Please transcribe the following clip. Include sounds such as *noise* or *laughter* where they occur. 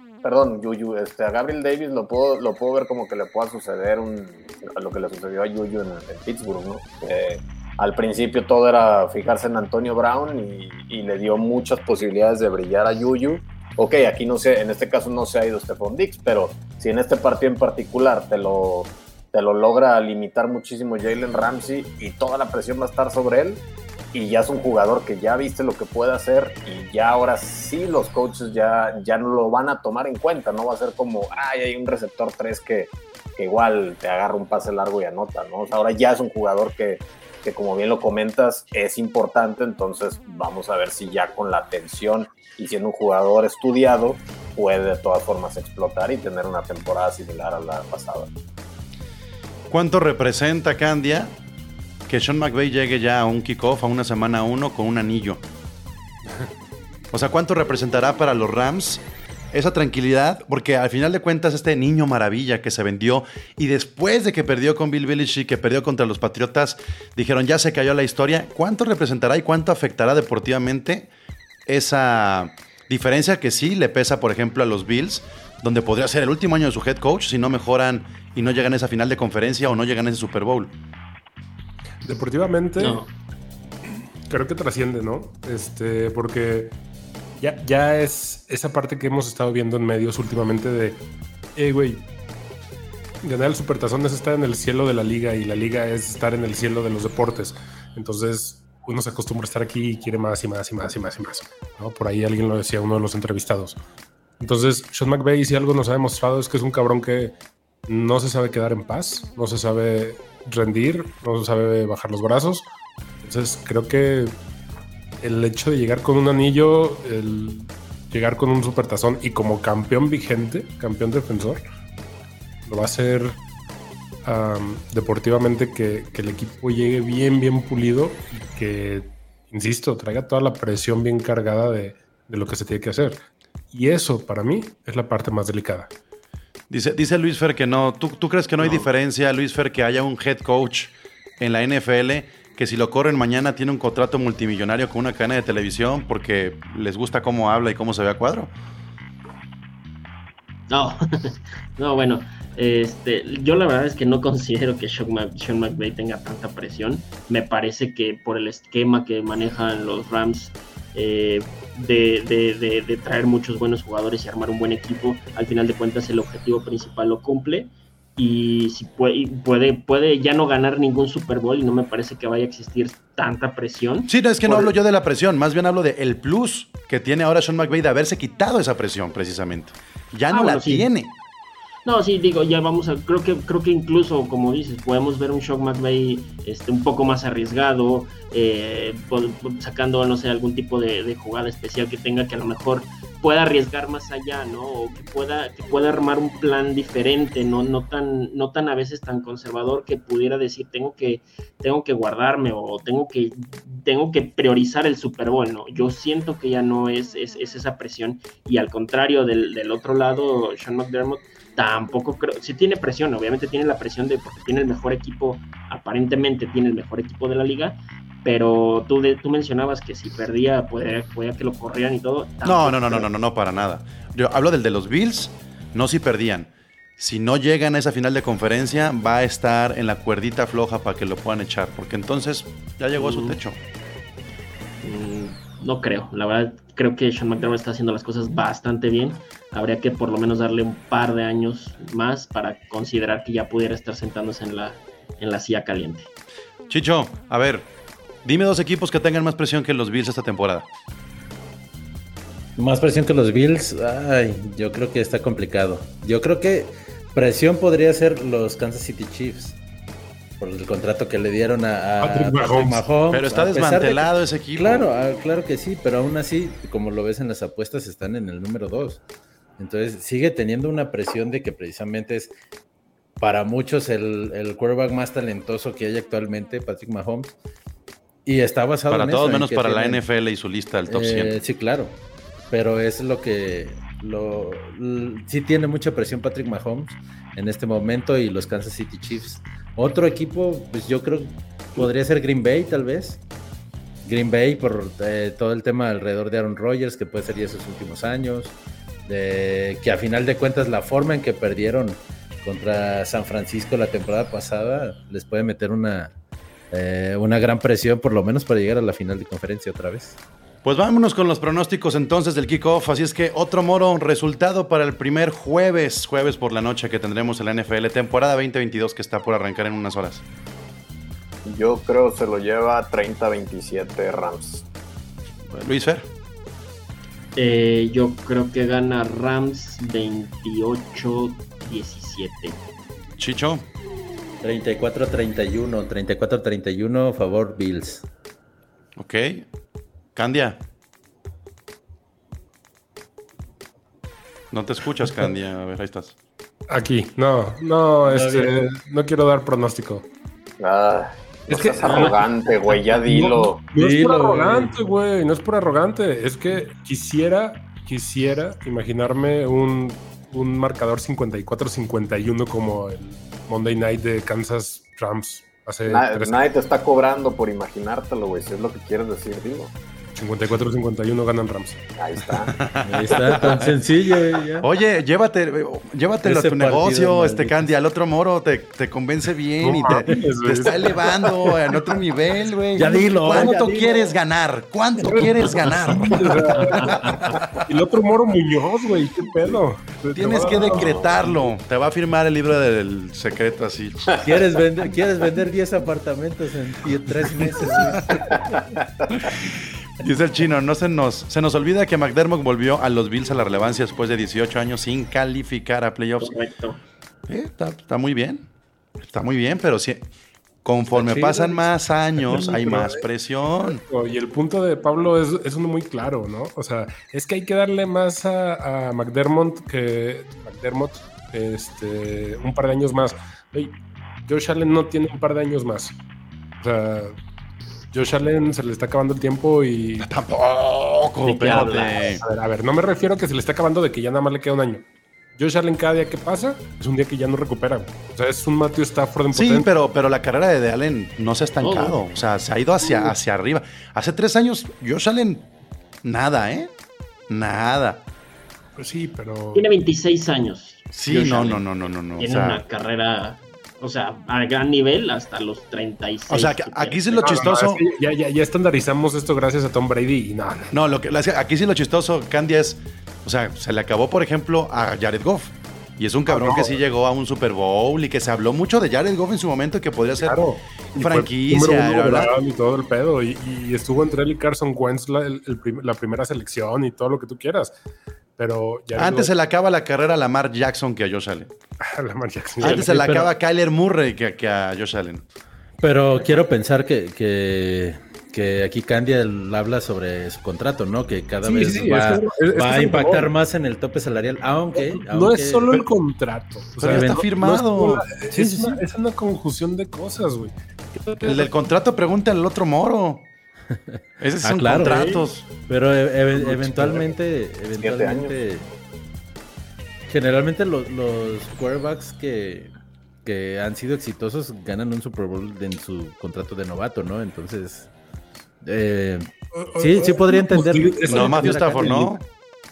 perdón, Yuyu, este, a Gabriel Davis lo puedo, lo puedo ver como que le pueda suceder un, lo que le sucedió a Yuyu en, Pittsburgh, ¿no? al principio todo era fijarse en Antonio Brown y, le dio muchas posibilidades de brillar a Yuyu. Ok, aquí no sé, en este caso no se ha ido Stephon Dix, pero si en este partido en particular te lo, te lo logra limitar muchísimo Jalen Ramsey y toda la presión va a estar sobre él, y ya es un jugador que ya viste lo que puede hacer y ya ahora sí los coaches ya, ya no lo van a tomar en cuenta, no va a ser como, ay, hay un receptor 3 que, igual te agarra un pase largo y anota, ¿no? ahora ya es un jugador que, que como bien lo comentas es importante, entonces vamos a ver si ya con la atención y siendo un jugador estudiado puede de todas formas explotar y tener una temporada similar a la pasada. ¿Cuánto representa Candia que Sean McVay llegue ya a un kickoff, a una semana uno, con un anillo. *laughs* O sea, ¿cuánto representará para los Rams esa tranquilidad? Porque al final de cuentas, este niño maravilla que se vendió y después de que perdió con Bill Belichick, que perdió contra los Patriotas, dijeron ya se cayó la historia. ¿Cuánto representará y cuánto afectará deportivamente esa diferencia que sí le pesa, por ejemplo, a los Bills, donde podría ser el último año de su head coach si no mejoran y no llegan a esa final de conferencia o no llegan a ese Super Bowl? Deportivamente, creo que trasciende, ¿no? Este, porque ya, ya es esa parte que hemos estado viendo en medios últimamente de, hey, güey, ganar el supertazón es estar en el cielo de la liga y la liga es estar en el cielo de los deportes. Entonces, uno se acostumbra a estar aquí y quiere más y más y más y más y más. ¿no? Por ahí alguien lo decía, uno de los entrevistados. Entonces, Sean McVay, si algo nos ha demostrado es que es un cabrón que no se sabe quedar en paz, no se sabe rendir, no sabe bajar los brazos. Entonces creo que el hecho de llegar con un anillo, el llegar con un supertazón y como campeón vigente, campeón defensor, lo va a hacer deportivamente que, el equipo llegue bien, bien pulido y que, insisto, traiga toda la presión bien cargada de, lo que se tiene que hacer. Y eso, para mí, es la parte más delicada. Dice, dice Luis Fer que no. ¿Tú, ¿Tú, crees que no, hay diferencia, Luis Fer, que haya un head coach en la NFL que si lo corren mañana tiene un contrato multimillonario con una cadena de televisión porque les gusta cómo habla y cómo se ve a cuadro? No, *laughs* no, bueno, este, yo la verdad es que no considero que Sean, McVay tenga tanta presión. Me parece que por el esquema que manejan los Rams eh, de, traer muchos buenos jugadores y armar un buen equipo, al final de cuentas el objetivo principal lo cumple. Y si puede, puede, puede ya no ganar ningún Super Bowl y no me parece que vaya a existir tanta presión. Sí, no es que no hablo yo de la presión, más bien hablo de el plus que tiene ahora Sean McVay de haberse quitado esa presión precisamente. Ya ah, no la tiene. No, sí, digo, ya vamos a, creo que, creo que incluso, como dices, podemos ver un Shock McVay este, un poco más arriesgado, eh, sacando, no sé, algún tipo de, jugada especial que tenga que a lo mejor pueda arriesgar más allá, ¿no? O que pueda, que pueda armar un plan diferente, no, no tan, no tan a veces tan conservador que pudiera decir tengo que, tengo que guardarme o tengo que, tengo que priorizar el Super Bowl, ¿no? Yo siento que ya no es, es, esa presión, y al contrario del, del otro lado, Sean McDermott tampoco creo, si tiene presión, obviamente tiene la presión de porque tiene el mejor equipo, aparentemente tiene el mejor equipo de la liga, pero tú, tú mencionabas que si perdía podía, que lo corrían y todo. No, no, no, no, no, no, no, para nada. Yo hablo del de los Bills, no si perdían. Si no llegan a esa final de conferencia, va a estar en la cuerdita floja para que lo puedan echar, porque entonces ya llegó a su mm. techo. Mm, no creo, la verdad creo que Sean McDermott está haciendo las cosas bastante bien. Habría que por lo menos darle un par de años más para considerar que ya pudiera estar sentándose en la, en la silla caliente. Chicho, a ver, dime dos equipos que tengan más presión que los Bills esta temporada. Más presión que los Bills, ay, yo creo que está complicado. Yo creo que presión podría ser los Kansas City Chiefs por el contrato que le dieron a, Patrick, Mahomes. Pero está desmantelado ese equipo. Claro, ah, claro que sí, pero aún así, como lo ves en las apuestas, están en el número 2. Entonces sigue teniendo una presión de que precisamente es para muchos el, el quarterback más talentoso que hay actualmente, Patrick Mahomes. Y está basado para en todos, menos para la NFL y su lista del top 100. Eh, sí, claro. Pero es lo que lo, sí tiene mucha presión Patrick Mahomes en este momento y los Kansas City Chiefs otro equipo, pues yo creo podría ser Green Bay, tal vez. Green Bay por eh, todo el tema alrededor de Aaron Rodgers, que puede ser ya esos últimos años. Que a final de cuentas la forma en que perdieron contra San Francisco la temporada pasada les puede meter una, eh, una gran presión, por lo menos para llegar a la final de conferencia otra vez. Pues vámonos con los pronósticos entonces del kickoff. Así es que otro moro resultado para el primer jueves, jueves por la noche que tendremos en la NFL, temporada 2022 que está por arrancar en unas horas. Yo creo se lo lleva 30-27 Rams. Luis Fer. Eh, yo creo que gana Rams 28-17. Chicho. 34-31, 34-31, favor Bills. Ok. Candia. No te escuchas, Candia. A ver, ahí estás. Aquí, no, no, este, no quiero dar pronóstico. Ah, es que arrogante, güey, ya dilo. No, es por arrogante, güey, no es por arrogante. Es que quisiera, quisiera imaginarme un, un marcador 54-51 como el Monday Night de Kansas Rams. Hace nadie te está cobrando por imaginártelo, güey, si es lo que quieres decir, digo. 54-51 ganan Rams. Ahí está. Ahí está, tan sencillo. Oye, llévate, llévatelo a tu negocio, este Candy, al otro moro, te, te convence bien y te, está elevando a otro nivel, güey. Ya dilo. ¿Cuánto quieres ganar? ¿Cuánto quieres ganar? *laughs* y el otro moro Muñoz, güey, qué pedo. Tienes que decretarlo. Te va a firmar el libro del secreto así. ¿Quieres vender, ¿quieres vender 10 apartamentos en 3 meses? *laughs* Dice el chino, no se nos, se nos olvida que McDermott volvió a los Bills a la relevancia después de 18 años sin calificar a playoffs. Correcto. está, muy bien. Está muy bien, pero sí. Conforme pasan más años, *laughs* hay más presión. Y el punto de Pablo es, es, uno muy claro, ¿no? O sea, es que hay que darle más a, McDermott que McDermott este, un par de años más. Josh Allen no tiene un par de años más. O sea, Josh Allen se le está acabando el tiempo y. *laughs* Tampoco, espérate. A ver, a ver, no me refiero a que se le está acabando de que ya nada más le queda un año. Josh Allen cada día que pasa es un día que ya no recupera. O sea, es un Matthew Stafford en Sí, pero, pero la carrera de Allen no se ha estancado. O sea, se ha ido hacia, hacia arriba. Hace tres años, Josh Allen, nada, ¿eh? Nada. Pues sí, pero. Tiene 26 años. Sí, no, no, no, no, no, no. Tiene una carrera o sea, a gran nivel hasta los 36. O sea, aquí sí lo chistoso. ya, ya, ya, estandarizamos esto gracias a Tom Brady y no, no. lo que, aquí sí lo chistoso, Candy, es. O sea, se le acabó, por ejemplo, a Jared Goff. Y es un cabrón que sí llegó a un Super Bowl y que se habló mucho de Jared Goff en su momento que podría ser franquicia. Y, todo el pedo. Y, estuvo entre él y Carson Wentz la, la primera selección y todo lo que tú quieras. Pero Antes se le acaba la carrera a Lamar Jackson que a Josh Allen. *laughs* Lamar Jackson. Antes se le acaba a Kyler Murray que, a Josh Allen. Pero quiero pensar que, que, aquí Candy habla sobre su contrato, ¿no? Que cada vez va, a impactar más en el tope salarial, aunque... No es solo el contrato. O sea, está firmado. es, una, es, una, conjunción de cosas, güey. El del contrato pregunta al otro moro. Esos ah, son contratos. Pero e, eventualmente, eventualmente generalmente los, los quarterbacks que, que han sido exitosos ganan un Super Bowl en su contrato de novato, ¿no? Entonces, eh, sí, sí podría entender. No, Matthew Stafford, ¿no?